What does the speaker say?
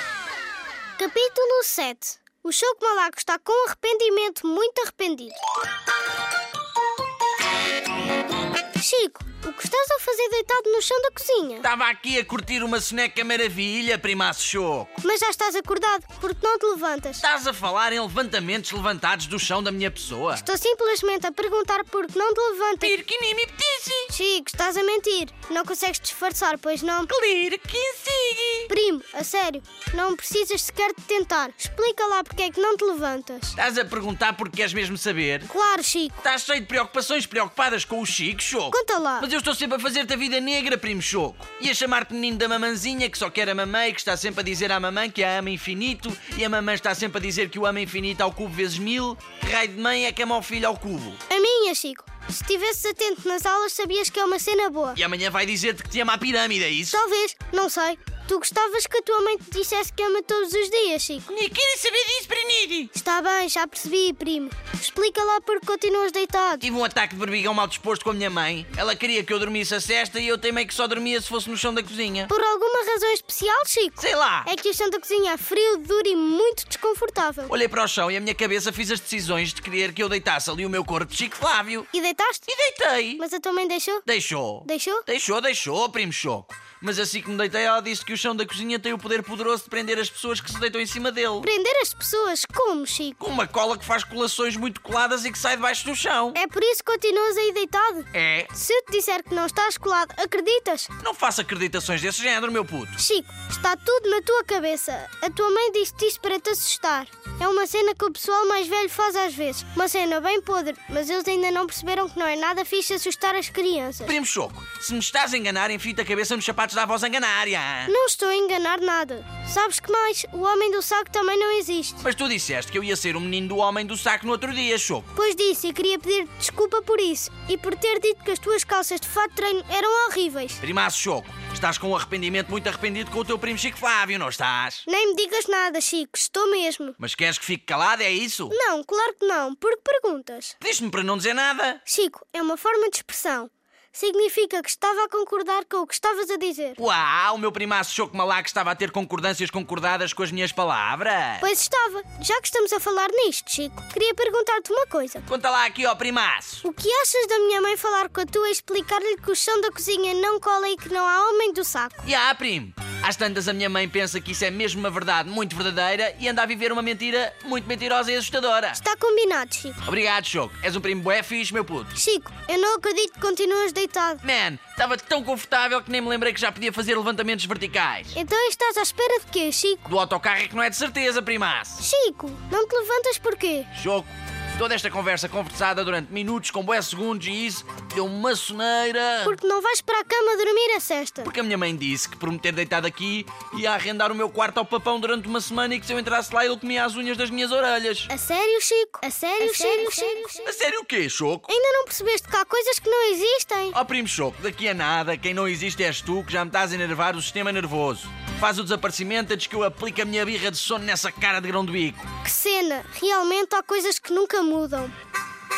Capítulo 7. O Choco Malaco está com arrependimento, muito arrependido. Chico, o que estás a fazer deitado no chão da cozinha? Estava aqui a curtir uma soneca maravilha, primaço choco. Mas já estás acordado, porque não te levantas. Estás a falar em levantamentos levantados do chão da minha pessoa. Estou simplesmente a perguntar por que não te levantas. Pirquinimi petisi, Chico, estás a mentir. Não consegues disfarçar, pois não? clear quinsigi. Primo, a sério, não precisas sequer de tentar. Explica lá porque é que não te levantas. Estás a perguntar porque queres mesmo saber? Claro, Chico. Estás cheio de preocupações preocupadas com o Chico, choco. Conta lá. Mas eu estou sempre a fazer-te a vida negra, primo choco. E a chamar-te menino da mamãzinha que só quer a mamãe, que está sempre a dizer à mamãe que a ama infinito, e a mamãe está sempre a dizer que o ama infinito ao cubo vezes mil. Que Raio de mãe é que ama o filho ao cubo. A minha, Chico. Se estivesses atento nas aulas, sabias que é uma cena boa. E amanhã vai dizer-te que te ama a pirâmide, é isso? Talvez, não sei. Tu gostavas que a tua mãe te dissesse que ama todos os dias, Chico. Nem quero saber disso, Brenidi. Está bem, já percebi, primo. Explica lá porque continuas deitado. Tive um ataque de berbigão mal disposto com a minha mãe. Ela queria que eu dormisse a cesta e eu teimei que só dormia se fosse no chão da cozinha. Por alguma razão especial, Chico? Sei lá. É que o chão da cozinha é frio, duro e muito desconfortável. Olhei para o chão e a minha cabeça fiz as decisões de querer que eu deitasse ali o meu corpo de Chico Flávio. E deitaste? E deitei. Mas a tua mãe deixou? Deixou. Deixou? Deixou, deixou, primo choco. Mas assim que me deitei, ela disse que o chão da cozinha tem o poder poderoso de prender as pessoas que se deitam em cima dele. Prender as pessoas como, Chico? Com uma cola que faz colações muito coladas e que sai debaixo do chão. É por isso que continuas aí deitado? É. Se eu te disser que não estás colado, acreditas? Não faça acreditações desse género, meu puto. Chico, está tudo na tua cabeça. A tua mãe disse-te isto para te assustar. É uma cena que o pessoal mais velho faz às vezes. Uma cena bem podre, mas eles ainda não perceberam que não é nada fixe assustar as crianças. Primo Choco, se me estás a enganar, enfio-te a cabeça nos sapatos da voz enganária. Não estou a enganar nada. Sabes que mais? O homem do saco também não existe. Mas tu disseste que eu ia ser o menino do homem do saco no outro dia, Choco. Pois disse e queria pedir desculpa por isso e por ter dito que as tuas calças de fato de treino eram horríveis. Primaço Choco, estás com um arrependimento muito arrependido com o teu primo Chico Flávio, não estás? Nem me digas nada, Chico, estou mesmo. Mas queres que fique calado, é isso? Não, claro que não, porque perguntas. Pediste-me para não dizer nada. Chico, é uma forma de expressão. Significa que estava a concordar com o que estavas a dizer. Uau, o meu primaço Choco Malaco estava a ter concordâncias concordadas com as minhas palavras. Pois estava. Já que estamos a falar nisto, Chico, queria perguntar-te uma coisa. Conta lá aqui, ó primaço. O que achas da minha mãe falar com a tua e explicar-lhe que o chão da cozinha não cola e que não há homem do saco? E ah, primo, às tantas a minha mãe pensa que isso é mesmo uma verdade muito verdadeira e anda a viver uma mentira muito mentirosa e assustadora. Está combinado, Chico. Obrigado, Choco. És um primo bué fixe, meu puto. Chico, eu não acredito que continuas deitado. Man, estava tão confortável que nem me lembrei que já podia fazer levantamentos verticais. Então estás à espera de quê, Chico? Do autocarro é que não é de certeza, primaço. Chico, não te levantas porquê? Choco, toda esta conversa conversada durante minutos com bué segundos e isso deu-me uma soneira. Porque não vais para a cama dormir a cesta. Porque a minha mãe disse que por me ter deitado aqui ia arrendar o meu quarto ao papão durante uma semana e que se eu entrasse lá ele comia as unhas das minhas orelhas. A sério, Chico? A sério, Chico, Chico? A sério o quê, Choco? Ainda não percebeste que há coisas que não existem? Ó primo Choco, daqui a nada, quem não existe és tu que já me estás a enervar o sistema nervoso. Faz o desaparecimento antes que eu aplique a minha birra de sono nessa cara de grão de bico. Que cena! Realmente há coisas que nunca mudam.